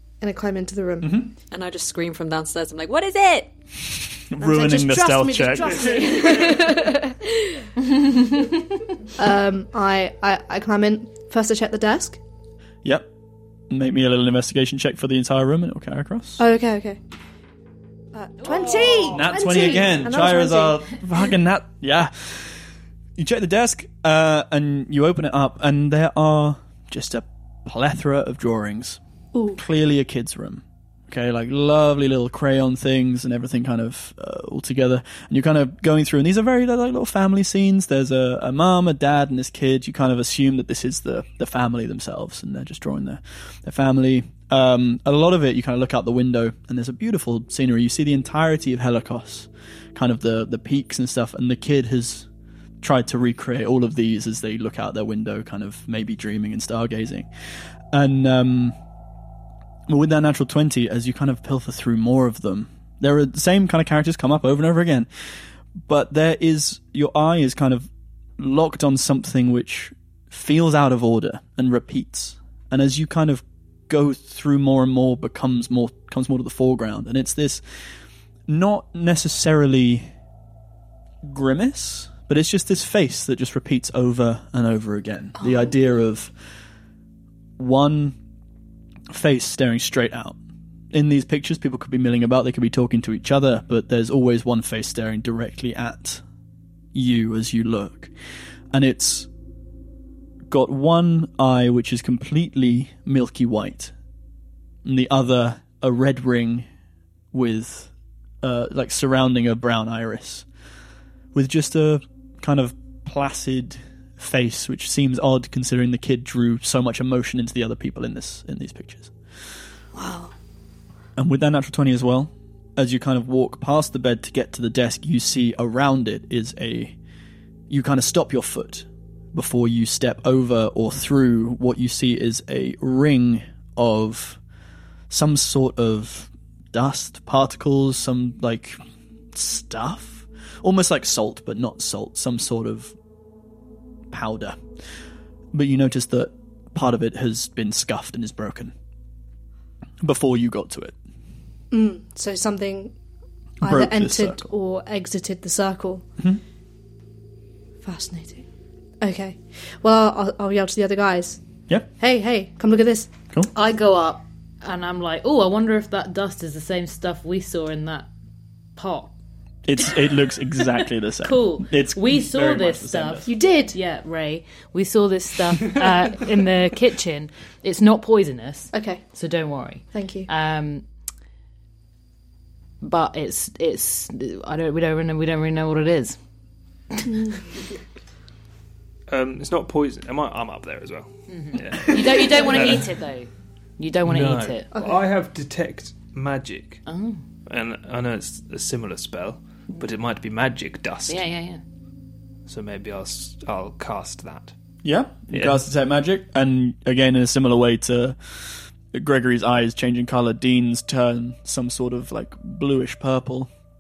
and I climb into the Mm-hmm. room. And I just scream from downstairs. I'm like, what is it? Ruining Just the trust stealth me, check. just trust me. um, I, I I climb in first. I check the desk. Yep. Make me a little investigation check for the entire room and it'll carry across. Oh, okay, okay. Uh, Twenty. Nat 20 again. Another Gyra's are fucking nat. Yeah. You check the desk uh, and you open it up, and there are just a plethora of drawings. Ooh. Clearly a kid's room. Okay, like lovely little crayon things and everything kind of uh, all together. And you're kind of going through, and these are very like, little family scenes. There's a, a mom, a dad, and this kid. You kind of assume that this is the, the family themselves, and they're just drawing their, their family. Um, a lot of it, you kind of look out the window, and there's a beautiful scenery. You see the entirety of Helicos, kind of the, the peaks and stuff, and the kid has tried to recreate all of these as they look out their window, kind of maybe dreaming and stargazing. And um, well, with that natural 20, as you kind of pilfer through more of them, there are the same kind of characters come up over and over again. But there is, your eye is kind of locked on something which feels out of order and repeats. And as you kind of go through more and more, becomes more, comes more to the foreground. And it's this not necessarily grimace, but it's just this face that just repeats over and over again. The idea of one face staring straight out. In these pictures, people could be milling about, they could be talking to each other, but there's always one face staring directly at you as you look. And it's got one eye which is completely milky white, and the other a red ring with, uh, like, surrounding a brown iris, with just a kind of placid face, which seems odd considering the kid drew so much emotion into the other people in this in these pictures. Wow. And with that natural twenty as well, as you kind of walk past the bed to get to the desk, you see around it is a you kind of stop your foot before you step over or through what you see is a ring of some sort of dust particles, some like stuff. Almost like salt, but not salt, some sort of powder. But you notice that part of it has been scuffed and is broken before you got to it. So something Broke either the entered circle. or exited the circle. Mm-hmm. Fascinating. Okay. Well, I'll, I'll yell to the other guys. Yeah. Hey, hey, come look at this. I go up and I'm like, oh, I wonder if that dust is the same stuff we saw in that pot. It's it looks exactly the same. Cool. It's we saw Mm, very much this the same stuff. dust. You did, yeah, Ray. We saw this stuff uh, in the kitchen. It's not poisonous, Okay, so don't worry. thank you. Um, but it's it's I don't we don't really know, we don't really know what it is. Um, it's not poison. Am I? I'm up there as well. You don't you don't want to eat it though. You don't want to No. eat it. Well, I have detect magic, Oh. and I know it's a similar spell, but it might be magic dust. Yeah, yeah, yeah. So maybe I'll s- I'll cast that. Yeah. You cast detect magic, and again in a similar way to Gregory's eyes changing color, Dean's turn some sort of like bluish purple.